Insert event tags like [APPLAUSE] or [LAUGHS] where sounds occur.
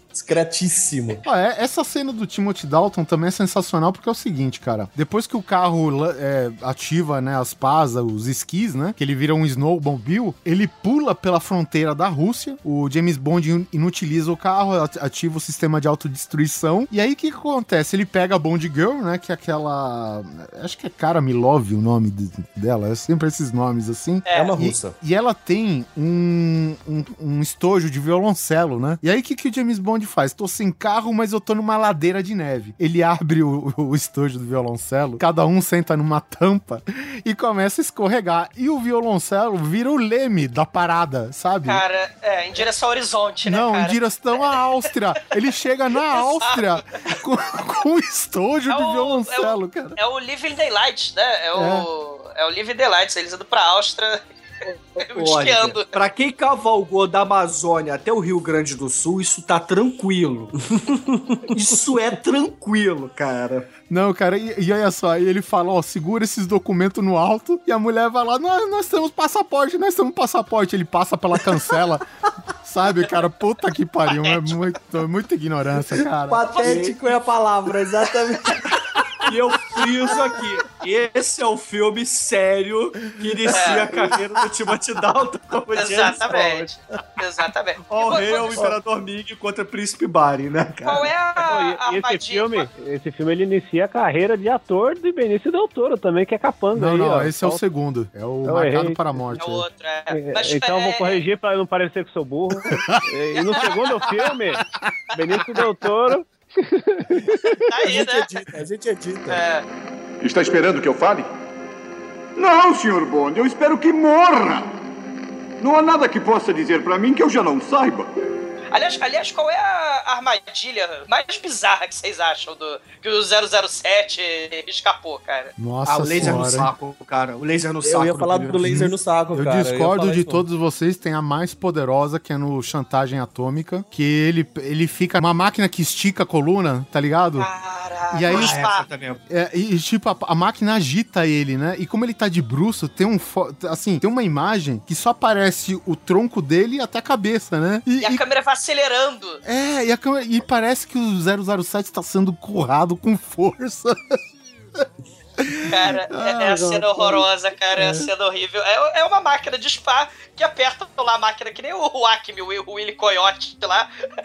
Discretíssimo. Ó, é- essa cena do Timothy Dalton também é sensacional porque é o seguinte, cara. Depois que o carro é, ativa, né, as pás, os esquis, né, que ele vira um snowmobile, ele pula pela fronteira da Rússia. O James Bond in- inutiliza o carro, at- ativa o sistema de autodestruição. E aí o que, que acontece? Ele pega a Bond Girl, né, que é aquela... Acho que é Cara Milov o nome de- dela. É sempre esses nomes assim. É uma E- russa. e ela tem um, um, um estojo de violoncelo, né? E aí o que, que o James Bond faz? Tô sem carro, mas eu tô numa ladeira de neve. Ele abre o, o estojo do violoncelo, cada um senta numa tampa e começa a escorregar. E o violoncelo vira o leme da parada, sabe? Cara, é, em direção ao horizonte, né, Não, cara? em direção à Áustria. Ele chega na [LAUGHS] Áustria com, com o estojo do violoncelo, cara. É o Living Daylights, né? É o, é. o Living Daylights. Eles andam pra Áustria. Olha, pra quem cavalgou da Amazônia até o Rio Grande do Sul, isso tá tranquilo. [LAUGHS] isso é tranquilo, cara. Não, cara, e, e olha só, aí ele fala, ó, segura esses documentos no alto, e a mulher vai lá, nós, nós temos passaporte, nós temos passaporte. Ele passa pela cancela, [LAUGHS] sabe, cara? Puta que pariu, é muito, muita ignorância, cara. Patético é a palavra, exatamente. [LAUGHS] E eu friso aqui. Esse é o filme sério que inicia É. a carreira do Timothy Dalton como Exatamente. Exatamente. O rei é o Imperador Ming contra Príncipe Barry, né, cara? Qual é a, a esse filme, esse filme ele inicia a carreira de ator de Benício Del Toro também, que é capanga Não, aí, não, ó. esse é o Então- segundo. É o Eu Marcado errei. para a Morte. É o outro, é. É, Mas, então eu vou é, corrigir pra não parecer que sou burro. [LAUGHS] e no segundo filme, Benício Del Toro. Tá aí, né? A gente edita. É. Está esperando que eu fale? Não, Sr. Bond, eu espero que morra. Não há nada que possa dizer pra mim que eu já não saiba. Aliás, aliás, qual é a armadilha mais bizarra que vocês acham do que o 007 escapou, cara? Nossa Ah, o laser no senhora. saco, cara. O laser no Eu saco. ia falar do laser no saco, Eu cara. discordo falar de isso. todos vocês, tem a mais poderosa, que é no Chantagem Atômica, que ele, ele fica uma máquina que estica a coluna, tá ligado? Caraca. E aí- Ah, também. É, e, e, tipo, a, a máquina agita ele, né? E como ele tá de bruço, tem um. Assim, tem uma imagem que só aparece o tronco dele até a cabeça, né? E a câmera vai acelerando. É, e, a câmera- e parece que o 007 tá sendo currado com força. [LAUGHS] Cara, é, é a cena horrorosa, cara, é a cena horrível. É, é uma máquina de spa que aperta lá a máquina, que nem o, o Acme, o, o Willy Coyote lá.